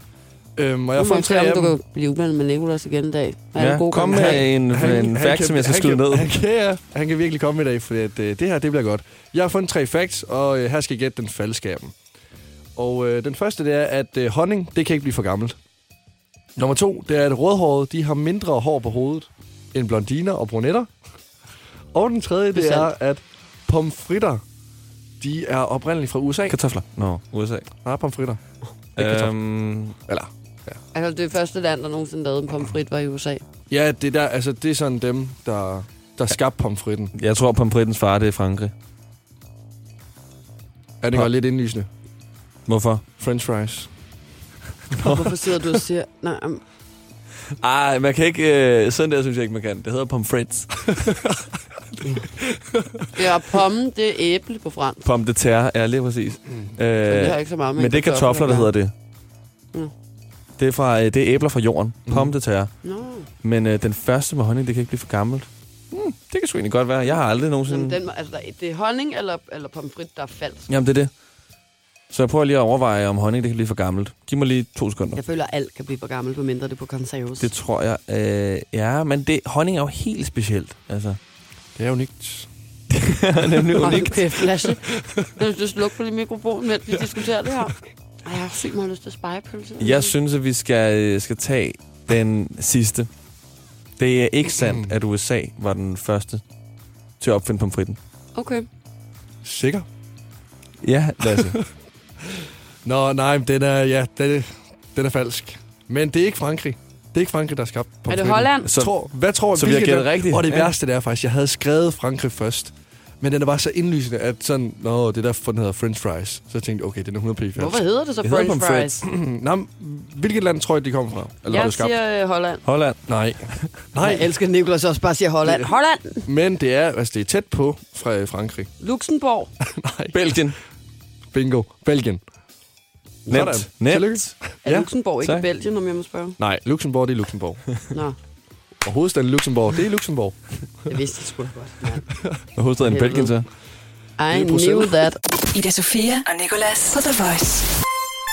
Øhm, og jeg jeg se, tre af om du kan blive uvenner med Nicolas igen en dag. Er Ja, det god kom gang? med en, en fact, kan- som jeg skal han kan, ned. Han kan, ja, han kan virkelig komme i dag, for at, øh, det her det bliver godt. Jeg har fundet tre facts, og øh, her skal I gætte den falske af dem. Og øh, den første, det er, at øh, honning, det kan ikke blive for gammelt. Nummer to, det er, at rødhårede, de har mindre hår på hovedet end blondiner og brunetter. Og den tredje, det, Det er at pomfritter, de er oprindeligt fra USA. Kartofler. Nå, USA. Nej, pomfritter. Ikke kartofler. Øhm, Eller, Altså, det første land, der nogensinde lavede en pomfrit, var i USA. ja, det, der, altså, det er sådan dem, der, der skabte pomfritten. jeg tror, pomfrittens far, det er Frankrig. Er det godt lidt indlysende? Hvorfor? French fries. Og hvorfor sidder du og siger... Nej, um, Ej, man kan ikke... Øh, sådan der synes jeg ikke, man kan. Det hedder pomfrits. ja, pommen, det er æble på fransk. Pom de terre, ja, lige præcis. Så det har Øh, ikke så meget med men det er kartofler, der hedder det. Mm. Det er, fra, øh, det er æbler fra jorden. Mm. Pom de terre. Nå, Men øh, den første med honning, det kan ikke blive for gammelt. Hmm, det kan sgu egentlig godt være. Jeg har aldrig nogensinde... Jamen, den, altså, der- det er honning eller, eller pomfrit, der er falsk. Jamen, det er det. Så jeg prøver lige at overveje, om honning det kan blive for gammelt. Giv mig lige to sekunder. Jeg føler, at alt kan blive for gammelt, medmindre det er på conserves. Det tror jeg. Øh, ja, men det, honning er jo helt specielt. Altså, Det er unikt. nemlig Hold unikt. kæft, Lasse. Jeg vil slukke på din mikrofon, mens vi diskuterer det her. Ej, jeg har sygt meget lyst til spejepølse. Jeg synes, at vi skal, øh, skal tage den sidste. Det er ikke sandt, at USA var den første til at opfinde pomfritten. Okay. Sikker? Ja, Lasse. Nå, nej, men den er, ja, den er, den er falsk. Men det er ikke Frankrig. Det er ikke Frankrig, der har skabt Er det pomfritten. Holland? Så- Tror, hvad tror så vi har gættet rigtigt? Og det værste det er faktisk, jeg havde skrevet Frankrig først. Men den er bare så indlysende, at sådan, nå, det er derfor, den hedder french fries. Så jeg tænkte, okay, den er 100 falsk. Hvorfor hedder det så Det hedder french fries? Nå, hvilket land tror I, de kommer fra? Eller har Jeg du skabt? siger øh, Holland. Holland. Nej. Jeg Nej, elsker, at Nicolas også bare siger Holland. Holland! men det er, altså, det er tæt på fra Frankrig. Luxembourg. Nej. Belgien. Bingo. Belgien. Nemt. Nemt. Er Ja, Luxembourg ikke tak. Belgien, om jeg må spørge? Nej, Luxembourg, det er Luxembourg. Nå, Og hovedstaden i Luxembourg, det er Luxembourg. det vidste jeg sgu da godt. Hvad er hovedstaden i Belgien så? I er knew that. Ida Sofia og Nicolas på The Voice.